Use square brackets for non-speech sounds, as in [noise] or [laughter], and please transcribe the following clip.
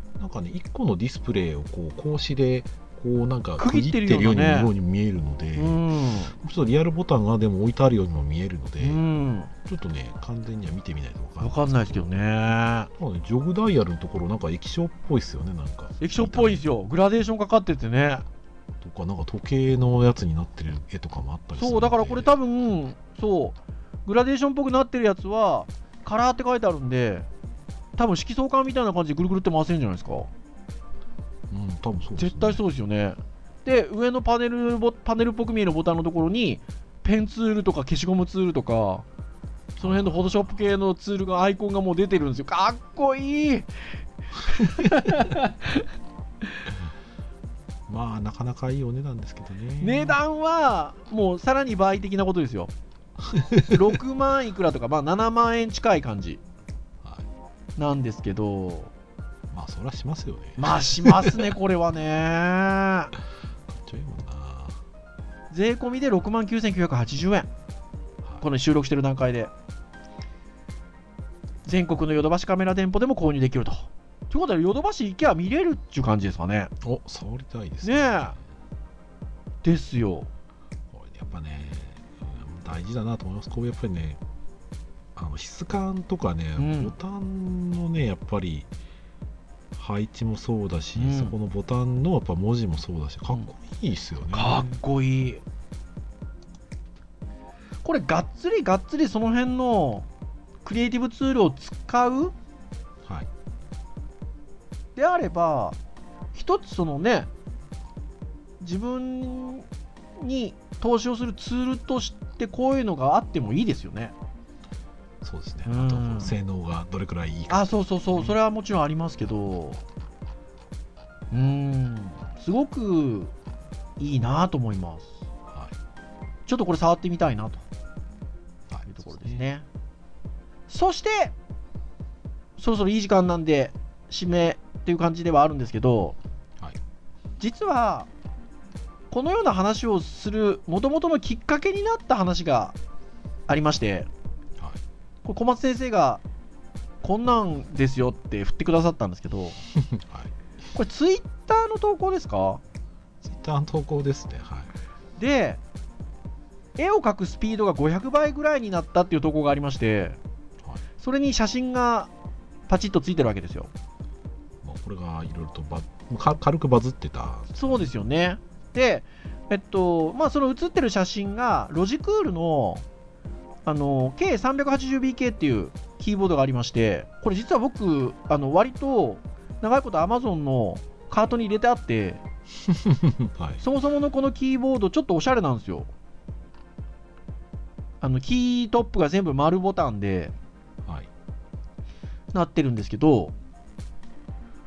なんかね、1個のディスプレイをこう、格子で、こうなんか区切ってるように見えるので。ちょっとリアルボタンがでも置いてあるようにも見えるので、うん。ちょっとね、完全には見てみないと分かんない。わかんないですけどね。ジョグダイヤルのところ、なんか液晶っぽいですよね、なんか。液晶っぽいんですよ。グラデーションかかっててね。とか、なんか時計のやつになってる絵とかもあったりそう、だからこれ多分、そう、グラデーションっぽくなってるやつは、カラーって書いてあるんで、多分色相関みたいな感じでぐるぐるって回せるんじゃないですか。うん、多分そうです、ね。絶対そうですよね。で、上のパネルボ、パネルっぽく見えるボタンのところに、ペンツールとか消しゴムツールとか、その辺のフォトショップ系のツールが、アイコンがもう出てるんですよ。かっこいい [laughs] まあ、なかなかいいお値段ですけどね。値段は、もうさらに倍的なことですよ。6万いくらとか、まあ7万円近い感じはい。なんですけど、まあ、そりゃしますよね。まあしますね、これはね。[laughs] ちょいもんな。は税込みで6万9980円。いこの収録してる段階で。全国のヨドバシカメラ店舗でも購入できると。ということで、ヨドバシ行けば見れるっていう感じですかね。お、触りたいですねえですよ。やっぱね、うん大事だなと思います。こうやっぱりね、あの質感とかね、うんボタンのね、やっぱり配置もそうだし、うんそこのボタンのやっぱ文字もそうだし、かっこいいですよね。かっこいい。これ、がっつりがっつりその辺のクリエイティブツールを使うはい。であれば、一つそのね、自分に投資をするツールとしてこういうのがあってもいいですよね。そうですね。うんあと、性能がどれくらいいいか。あ、そうそうそう、それはもちろんありますけど、うーん、すごくいいなと思います。はい。ちょっとこれ触ってみたいなとはいいうところです。ね。そして、そろそろいい時間なんで、締めっていう感じではあるんですけど、はい実は、このような話をする元々のきっかけになった話がありまして、はい。これ小松先生が、こんなんですよって振ってくださったんですけど、[laughs] はい。これツイッターの投稿ですか？ツイッターの投稿ですね。はい。で、絵を描くスピードが500倍ぐらいになったっていう投稿がありまして、それに写真がパチッとついてるわけですよ。まあ、これがいろいろとバか軽くバズってた。そうですよね。で、えっと、まあ、その写ってる写真が、ロジクールの、あの、K380BK っていうキーボードがありまして、これ実は僕、あの、割と、長いこと Amazon のカートに入れてあって、[laughs] はい。そもそものこのキーボード、ちょっとおしゃれなんですよ。あの、キートップが全部丸ボタンではい。なってるんですけど、